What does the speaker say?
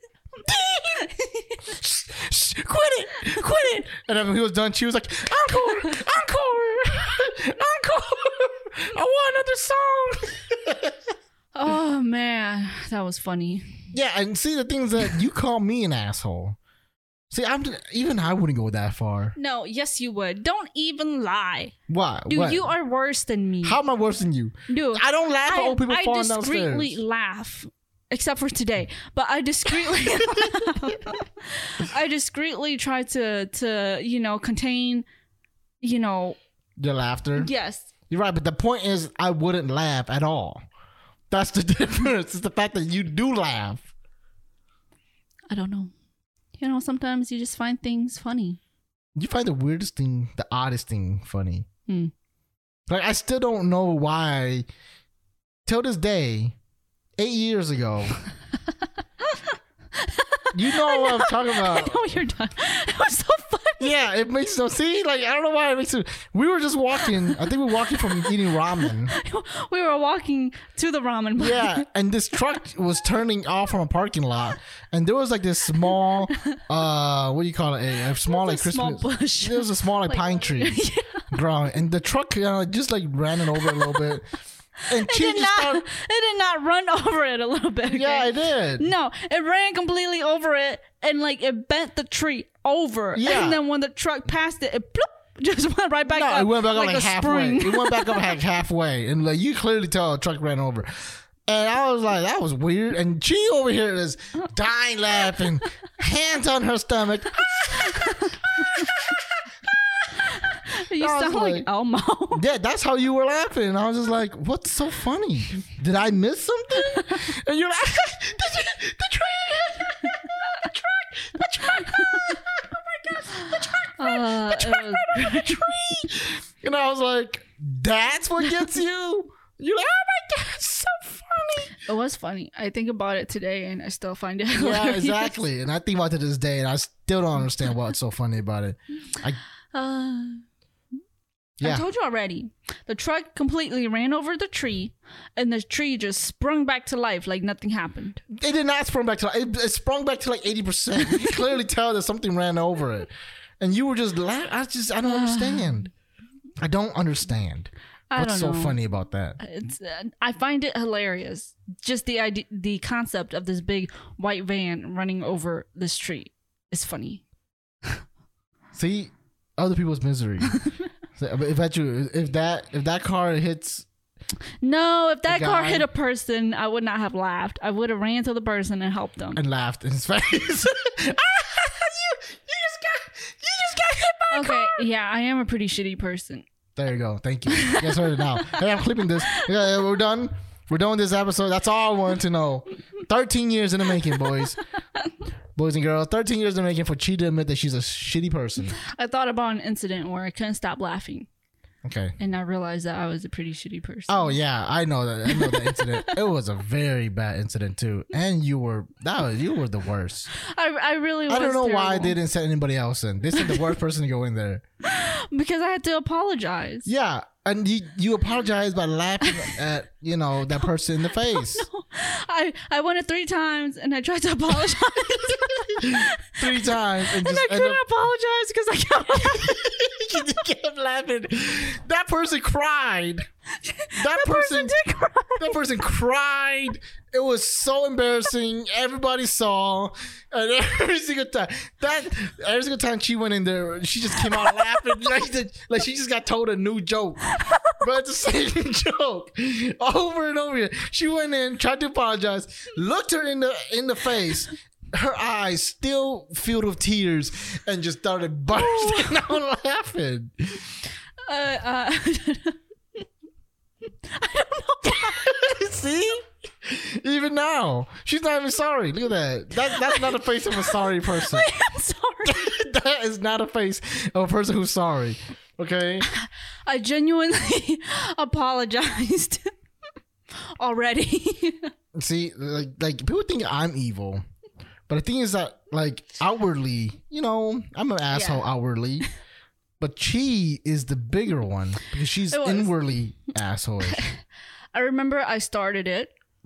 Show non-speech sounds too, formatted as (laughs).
quit it! Quit it! And then when he was done, she was like, (laughs) Encore! (laughs) Encore! Encore! I want another song! Oh man, that was funny. yeah, and see the things that you call me an asshole. See, I'm even I wouldn't go that far. No, yes you would. Don't even lie. Why? Dude, what? you are worse than me. How am I worse than you? Dude, I don't laugh at I, old people I falling discreetly downstairs. laugh, except for today. But I discreetly, (laughs) I discreetly try to to you know contain, you know, Your laughter. yes, You're right, but the point is, I wouldn't laugh at all. That's the (laughs) difference. It's the fact that you do laugh. I don't know. You know, sometimes you just find things funny. You find the weirdest thing, the oddest thing funny. Hmm. Like I still don't know why. Till this day, eight years (laughs) ago. you know what I'm talking (laughs) I about. know you're done. It was so funny. Yeah, it makes no see, like I don't know why it makes it we were just walking. I think we were walking from eating ramen. We were walking to the ramen place. Yeah, and this truck was turning off from a parking lot, and there was like this small, uh, what do you call it? A, a small like It's a small Christmas. bush. There was a small like, pine (laughs) tree growing, and the truck uh, just like ran it over a little bit, and she It did just not. started. (laughs) It did not run (laughs) over it a little bit. Yeah, okay? I did. No, it ran completely over it and like it bent the tree over. Yeah. And then when the truck passed it, it bloop, just (laughs) went right back No, up. it went back up like a halfway. (laughs) It went back up (laughs) like halfway, and like you clearly tell a truck ran over. And I was like, that was weird. And she over here is dying laughing, hands on her stomach. You I was sound like, like- Elmo. Yeah, that's how you were laughing. And I was just like, what's so funny? Did I miss (laughs) something? (laughs) And you're like, the, the truck, the truck, the truck, (laughs) Uh, it was- the tree. And I was like, that's what gets you? You're like, oh my God, it's so funny. it was funny. I think about it today and I still find (laughs) it (laughs) Yeah, hilarious. exactly. And I think about it to this day, and I still don't understand what's so funny about it. I Uh, I yeah, told you already. The truck completely ran over the tree and the tree just sprung back to life like nothing happened. it did not sprung back to. It, it sprung back to like eighty percent. You can clearly tell that something ran over it. and you were just la- I just I don't understand. I don't understand. I What's don't so know. funny about that? It's uh, I find it hilarious. Just the idea, the concept of this big white van running over the street is funny. See, other people's (laughs) misery. So, but if that you, if that if that car hits, No, if that car guy- hit a person, I would not have laughed. I would have ran to the person and helped them. and laughed in his (laughs) face. you, you just got you just got hit by Okay, yeah, I am a pretty shitty person. There you go. Thank you. You guys heard it now. Hey, I'm clipping this. Yeah, yeah, we're done. We're done with this episode. That's all I wanted to know. 13 years in the making, (laughs) boys. Boys and girls, 13 years in the making for Chi to admit that she's a shitty person. I thought about an incident where I couldn't stop laughing, Okay. and I realized that I was a pretty shitty person. Oh, yeah. I know that. I know the incident. It was a very bad incident, too. And you were, that was, you were the worst. I, I really. Was I don't know why they terrible. didn't send anybody else in. They sent the worst person to go in there. because I had to apologize. Yeah. And you, you apologized by laughing at, you know, that person in the face. I I won it three times, and I tried (laughs) to apologize, Three times. And, and just I end couldn't up, apologize because I kept laughing. (laughs) you kept laughing. That person cried. That, person, did cry. that person cried. It was so embarrassing. Everybody saw, and (laughs) every single time that every single time she went in there, she just came out laughing like the, like she just got told a new joke, but it's the same (laughs) joke over and over. Again. She went in, tried to apologize, looked her in the in the face. Her eyes still filled with tears and just started bursting out laughing. Uh, (laughs) uh, (laughs) See? Even now. She's not even sorry. Look at that. that that's not a face of a sorry person. I'm sorry. (laughs) that is not a face of a person who's sorry. (laughs) Okay? I genuinely (laughs) apologized (laughs) already. (laughs) See, like like people think I'm evil. But the thing is that like outwardly, you know, I'm an asshole outwardly. But she is the bigger one because she's It was. inwardly asshole. (laughs) I remember I started it.